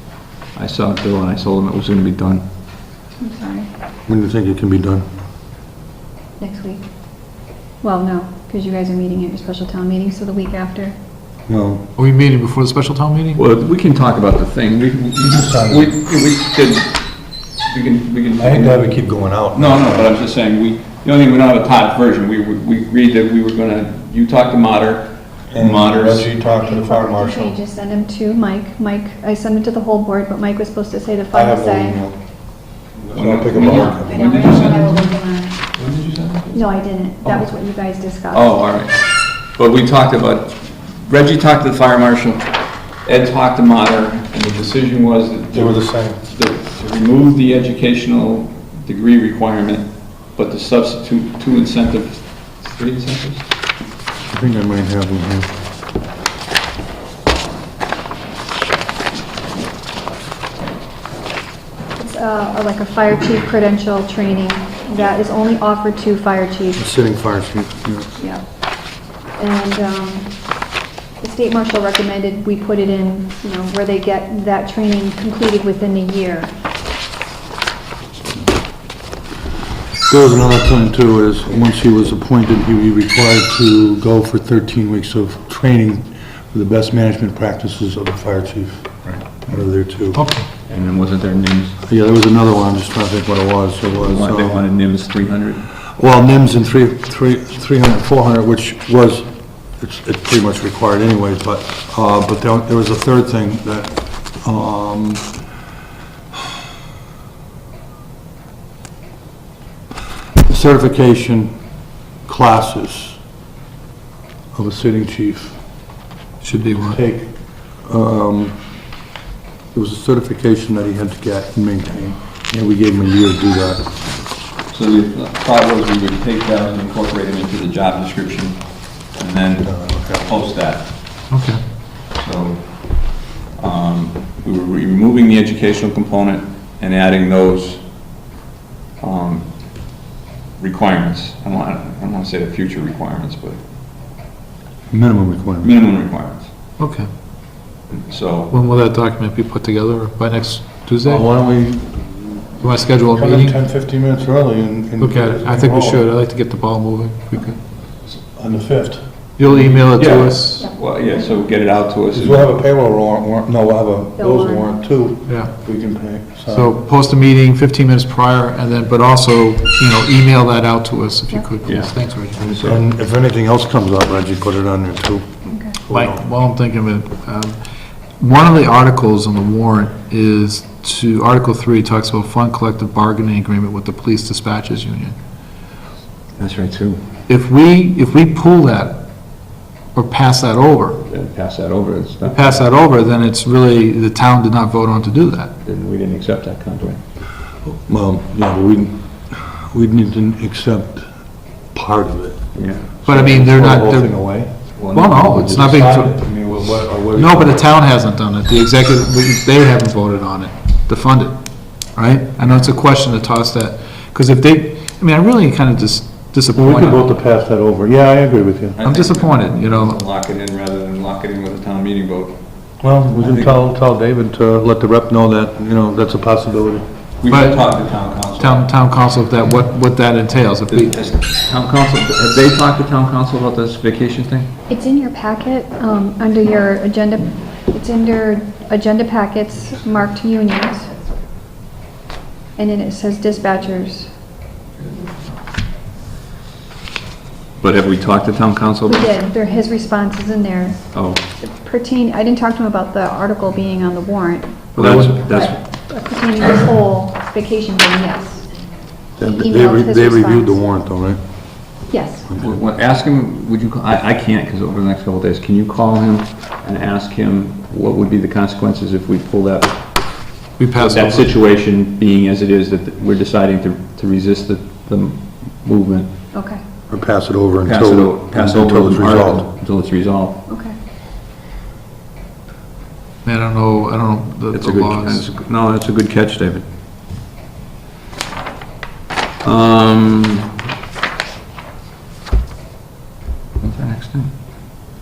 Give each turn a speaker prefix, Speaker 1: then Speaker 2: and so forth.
Speaker 1: saw it Bill and Um, I told him it was gonna be done.
Speaker 2: I'm sorry,
Speaker 3: When do you think it can be done?
Speaker 2: next week. Well, no, because you guys are meeting at your special town meeting, so the week after.
Speaker 3: Well,
Speaker 4: Are we meeting before the special town meeting?
Speaker 1: Well, we can talk about the thing, we, we, we we can, we can, we can.
Speaker 3: I hate to have it keep going out.
Speaker 1: No, no, but I'm just saying, we, the only thing, we don't have a top version, we, we agreed that we were gonna, you talked to Mater,
Speaker 3: And
Speaker 1: Mater's,
Speaker 3: Reggie talked to the fire
Speaker 2: Okay,
Speaker 3: marshal.
Speaker 2: just send them to Mike. Mike, I sent them to the whole board, but Mike was supposed to say the
Speaker 3: I have
Speaker 2: final
Speaker 3: no
Speaker 2: say.
Speaker 3: email. I'm gonna pick up.
Speaker 1: When did you send
Speaker 2: I
Speaker 1: it?
Speaker 2: will look them
Speaker 1: when did you send it?
Speaker 2: up. No, I didn't. That was what you guys
Speaker 1: Oh,
Speaker 2: discussed.
Speaker 1: all right. But we talked about, Reggie talked to the fire marshal, Ed talked to Mater, and the decision was that
Speaker 3: They were the same.
Speaker 1: to remove the educational degree requirement, but to substitute two incentives, three incentives?
Speaker 3: I think I might have them here.
Speaker 2: It's uh, like a fire chief credential training that is only offered to fire
Speaker 3: The
Speaker 2: chiefs.
Speaker 3: Sitting fire chief, yeah.
Speaker 2: Yeah. And um, the state marshal recommended we put it in, you know, where they get that training completed within a year.
Speaker 3: There was another thing too, is once he was appointed, he would be required to go for 13 weeks of training for the best management practices of the fire chief. Out of there too.
Speaker 4: Okay.
Speaker 1: And then wasn't there NIMS?
Speaker 3: Yeah, there was another one, I'm just trying to think what it was. It was,
Speaker 1: They
Speaker 3: uh,
Speaker 1: wanted NIMS 300?
Speaker 3: well, NIMS and three, three, 300, 400, which was, it's, it's pretty much required anyways, but, uh, but there, there was a third thing that, um, certification classes of a sitting chief
Speaker 4: Should be what?
Speaker 3: take, um, it was a certification that he had to get and maintain, and we gave him a year to do that.
Speaker 1: So the thought was we would take that and incorporate it into the job description, and then post that.
Speaker 4: Okay.
Speaker 1: So, um, we were removing the educational component and adding those, um, requirements. I don't, I don't wanna say the future requirements, but
Speaker 3: Minimum requirement.
Speaker 1: minimum requirements.
Speaker 4: Okay.
Speaker 1: So,
Speaker 4: When will that document be put together? By next Tuesday?
Speaker 3: Well,
Speaker 4: You
Speaker 3: Why don't we
Speaker 4: want to schedule a
Speaker 3: Come in
Speaker 4: meeting?
Speaker 3: 10, 15 minutes early and... and
Speaker 4: Look at it. I think we
Speaker 3: roll
Speaker 4: should. I'd like to get the ball moving if we could.
Speaker 3: On the 5th.
Speaker 4: You'll email it to
Speaker 1: Yeah.
Speaker 4: us?
Speaker 1: well, yeah, so get it out to us.
Speaker 3: Because we'll have a payroll warrant, warrant- no, we'll have a
Speaker 2: Bill
Speaker 3: bills warrant
Speaker 2: warrant.
Speaker 3: too,
Speaker 4: Yeah.
Speaker 3: we can pay, so...
Speaker 4: So post a meeting 15 minutes prior and then, but also, you know, email that out to us if you could,
Speaker 1: Yeah.
Speaker 4: please. Thanks, Reggie.
Speaker 3: And if anything else comes up, Reggie, put it on there too.
Speaker 2: Okay.
Speaker 4: Mike, while I'm thinking of it, um, one of the articles on the warrant is to, Article 3 talks about fund collective bargaining agreement with the police dispatches union.
Speaker 1: That's right, too.
Speaker 4: If we, if we pull that or pass that over,
Speaker 1: Pass that over, it's not,
Speaker 4: pass that over, then it's really, the town did not vote on to do that.
Speaker 1: we didn't accept that contract.
Speaker 3: Well, yeah, but we, we need to accept part of it.
Speaker 1: Yeah.
Speaker 4: But I mean, they're not,
Speaker 3: Throw the whole
Speaker 4: they're,
Speaker 3: thing away.
Speaker 4: well, no, it's not being,
Speaker 3: Decide it? I mean, what- what- or what do you-
Speaker 4: no, but the town hasn't done it. The executive, they haven't voted on it, to fund it, right? I know it's a question to toss that, because if they, I mean, I really kind of dis
Speaker 3: Well, we can vote
Speaker 4: disappointed.
Speaker 3: to pass that over, yeah, I agree with you.
Speaker 1: I
Speaker 4: I'm
Speaker 1: think-
Speaker 4: disappointed, you know.
Speaker 1: Lock it in rather than lock it in with a town meeting vote.
Speaker 3: Well, we
Speaker 1: I
Speaker 3: can
Speaker 1: think-
Speaker 3: tell, tell David to let the rep know that, you know, that's a possibility.
Speaker 1: We
Speaker 4: But-
Speaker 1: should talk to town council.
Speaker 4: Town, town council, if that, what, what that entails, if we,
Speaker 1: Has town council, have they talked to town council about this vacation thing?
Speaker 2: It's in your packet, um, under your agenda, it's under agenda packets marked unions. And then it says dispatchers.
Speaker 1: But have we talked to town council?
Speaker 2: We did, there, his response is in there
Speaker 1: Oh,
Speaker 2: pertain, I didn't talk to him about the article being on the warrant,
Speaker 1: well, that's, that's,
Speaker 2: but pertaining to the whole vacation thing, yes. He
Speaker 3: They
Speaker 2: emailed
Speaker 3: re-
Speaker 2: his
Speaker 3: they reviewed the
Speaker 2: response.
Speaker 3: warrant though, right?
Speaker 2: Yes,
Speaker 1: Well, well, ask him, would you, ca- I, I can't, because over the next couple of days, can you call him and ask him what would be the consequences if we pull that,
Speaker 4: we pass
Speaker 1: that
Speaker 4: over.
Speaker 1: situation being as it is, that we're deciding to, to resist the, the movement?
Speaker 2: okay,
Speaker 3: Or pass it over
Speaker 1: Pass it
Speaker 3: until,
Speaker 1: over, pass over
Speaker 3: until it's
Speaker 1: the article,
Speaker 3: resolved.
Speaker 1: until it's resolved.
Speaker 2: okay.
Speaker 4: I don't know, I don't know the
Speaker 1: It's
Speaker 4: the
Speaker 1: a good,
Speaker 4: laws.
Speaker 1: that's a- no, that's a good catch, David. Um, what's our next thing?